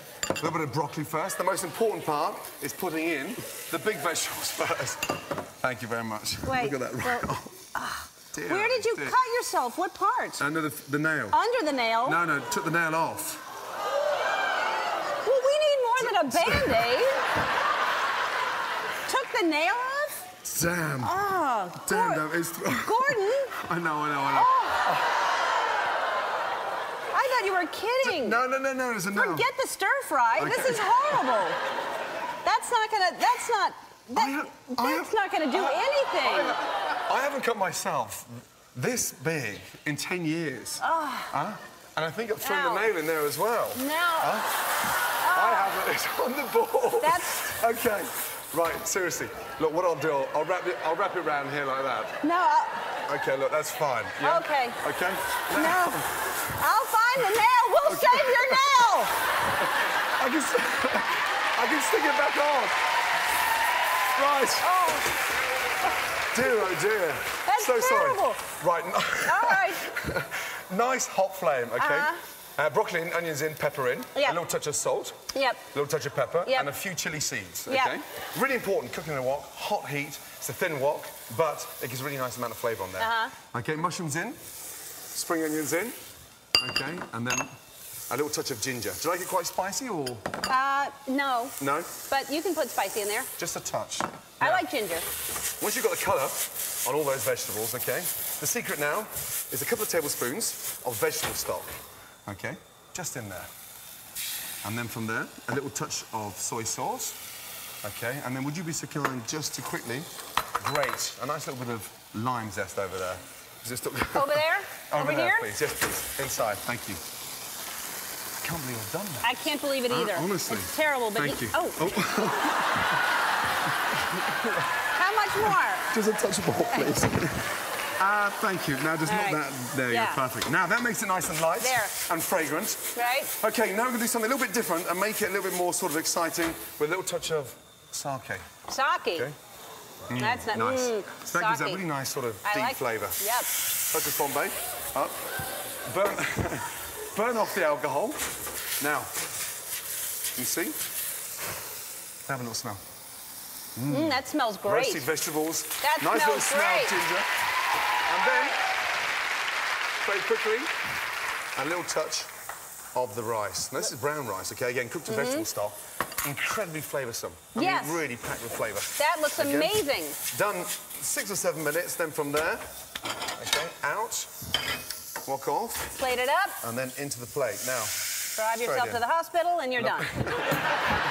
A little bit of broccoli first. The most important part is putting in the big vegetables first. Thank you very much. Wait, Look at that. well, Oh, Where did you dear. cut yourself? What part? Under the, the nail. Under the nail? No, no, took the nail off. Well, we need more than a band-aid. Took the nail off? Damn. Oh, Damn, Gor- that is. Gordon. I know, I know, I know. Oh. I thought you were kidding. No, no, no, no, it's a no. Forget the stir fry. This is horrible. That's not gonna. That's not. That, I have- I that's have- not gonna do anything. I haven't cut myself this big in 10 years. Ah. Huh? And I think I've thrown Ow. the nail in there as well. now, ah. I haven't. It's on the board. That's- Okay. Right, seriously. Look, what I'll do, I'll, wrap it, I'll wrap it round here like that. no, I'll, Okay, look, that's fine. Yeah? Okay. Okay? no. I'll find the nail. We'll save your nail. I can, I can stick it back on. Right. Oh, Dear, oh dear. That's so terrible. sorry. Right. all right. nice hot flame, okay? Uh-huh. Uh, broccoli in, onions in, pepper in. Yep. A little touch of salt. Yep. A little touch of pepper. Yep. And a few chili seeds, okay? Really important, cooking in a wok, hot heat. It's a thin wok, but it gives a really nice amount of flavour on there. Uh-huh. Okay, mushrooms in. Spring onions in. Okay, and then a little touch of ginger. Do you like it quite spicy or Uh, no. no? But you can put spicy in there. Just a touch. I like ginger. Once you've got the colour on all those vegetables, okay, the secret now is a couple of tablespoons of vegetable stock, okay, just in there. And then from there, a little touch of soy sauce, okay, and then would you be so kind just to quickly grate a nice little bit of lime zest over there? Is still- Over there? Over, Over there, here? please. Yes, please. Inside. Thank you. Can't believe I've done that. I can't believe it either. Uh, honestly. It's terrible, but Thank you. Oh, Oh, how much more? just a touch more, please. Ah, thank you. Now, just All not right. that. There Yeah. you're Perfect. Now, that makes it nice and light. There. And fragrant. Right? Okay, now we're going to do something a little bit different and make it a little bit more sort of exciting with a little touch of sake. Sake. Okay. That's not Nice. Mm, so that gives that sake. really nice sort of I deep like, flavour. Yep. Touch of Bombay. Up. Burn, burn off the alcohol. Now, you see? Have a little smell. Mm, that smells great. Roasted vegetables. That nice little smells smell of ginger. And then, very quickly, a little touch of the rice. Now, this is brown rice, okay? Again, cooked to vegetable style. Incredibly flavoursome. I. Yes. mean, really packed with flavour. That looks Again. amazing. Done six or seven minutes, then from there, okay, out, off, Plate it up, and then into the plate. Now, drive yourself in. to the hospital, and you're done.